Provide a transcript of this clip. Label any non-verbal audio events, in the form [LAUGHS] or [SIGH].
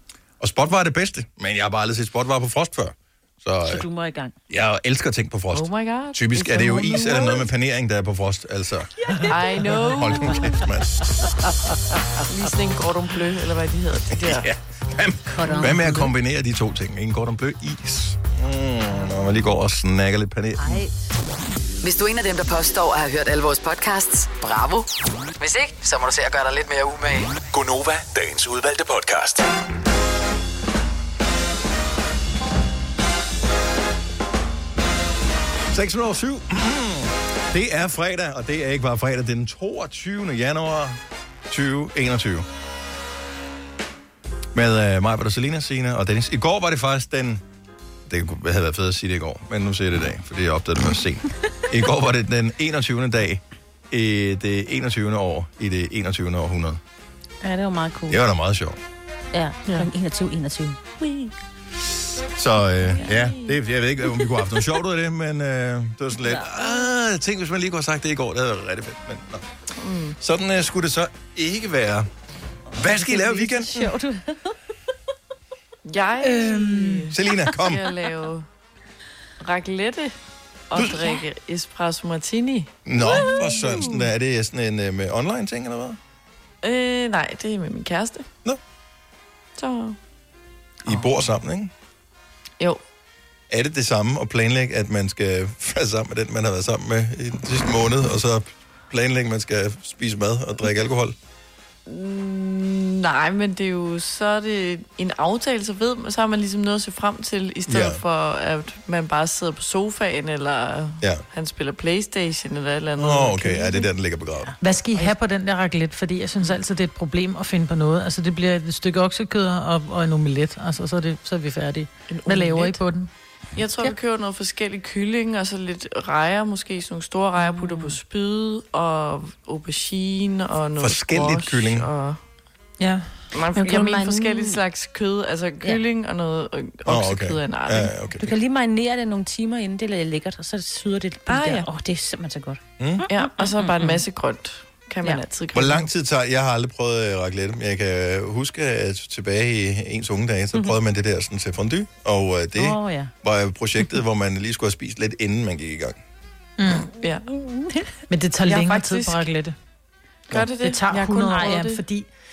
Og spotvar er det bedste, men jeg har bare aldrig set spotvar på frost før. Så, Så øh, du må i gang. jeg elsker ting på frost. Oh my god. Typisk er det jo is eller noget med panering, der er på frost, altså. I know. Hold nu kæft, mand. Lige sådan en cordon bleu, eller hvad de [LAUGHS] hedder. Det der. ja. Hvad, hvad med at kombinere de to ting? En cordon bleu is. Mm, når man lige går og snakker lidt panering. Hvis du er en af dem, der påstår at have hørt alle vores podcasts, bravo. Hvis ikke, så må du se at gøre dig lidt mere umage. Gonova, dagens udvalgte podcast. minutter over syv. Det er fredag, og det er ikke bare fredag, det er den 22. januar 2021. Med øh, mig, og Selina, Sina og Dennis. I går var det faktisk den... Det kunne- havde været fedt at sige det i går, men nu siger jeg det i dag, fordi jeg opdagede det først sent. I går var det den 21. dag i det 21. år i det 21. århundrede. Ja, det var meget cool. Det var da meget sjovt. Ja, ja. 21, 21. Ui. Så øh, ja, det, jeg ved ikke, om vi kunne have haft noget sjovt ud af det, men øh, det var sådan lidt... Ah, tænk, hvis man lige kunne have sagt det i går, det havde været rigtig fedt. Men, nå. Mm. Sådan øh, skulle det så ikke være. Hvad skal I lave i weekenden? Sjovt. Jeg øhm, Selina, kom. skal lave raclette og drikke espresso martini. Nå, for Sørensen, hvad er det sådan en øh, med online ting eller hvad? Øh, nej, det er med min kæreste. Nå. Så I bor sammen, ikke? Jo. Er det det samme at planlægge, at man skal være sammen med den, man har været sammen med i den sidste måned, og så planlægge, at man skal spise mad og drikke alkohol? Mm, Nej, men det er jo, så er det en aftale, så ved man, så har man ligesom noget at se frem til, i stedet Ja. ja. for, at man bare sidder på sofaen, eller Ja. han spiller Playstation, eller et eller andet. Åh, oh, okay. Ja, det er der, den ligger begravet. Hvad skal I have på den der raclette? Fordi jeg synes altid, det er et problem at finde på noget. Altså, det bliver et stykke oksekød og, og en omelet. Altså, så er, det, så er vi færdige. Hvad laver I omelet? på den? Jeg tror, ja. vi køber noget forskellige kylling, og så lidt rejer, måske sådan nogle store rejer, putter på spyd, og aubergine, og noget Forskelligt squash, kylling. Og Ja. Man, kan jeg, jeg mener mange- forskellige slags kød, altså kylling ja. og noget øh, oksekød af en art. ikke? okay. Du kan lige marinere det nogle timer inden, det er lækkert, og så syder det lidt Ah, ah, der. ja. Ja. Åh, det er simpelthen så godt. Mm? Ja, og så Mm-hmm. bare en masse grønt, kan man Ja. altid Hvor grille. lang tid tager... Jeg har aldrig prøvet øh, raclette, men jeg kan huske at tilbage i ens unge dage, så prøvede man det der sådan til fondue, og øh, det Åh, ja. var øh, projektet, hvor man lige skulle have spist lidt, inden man gik i gang. Mm. Ja. Men det tager Jeg har længere tid faktisk- på raclette. Gør det det? Det tager Jeg har kun 100 år, prøvet ja, det. fordi...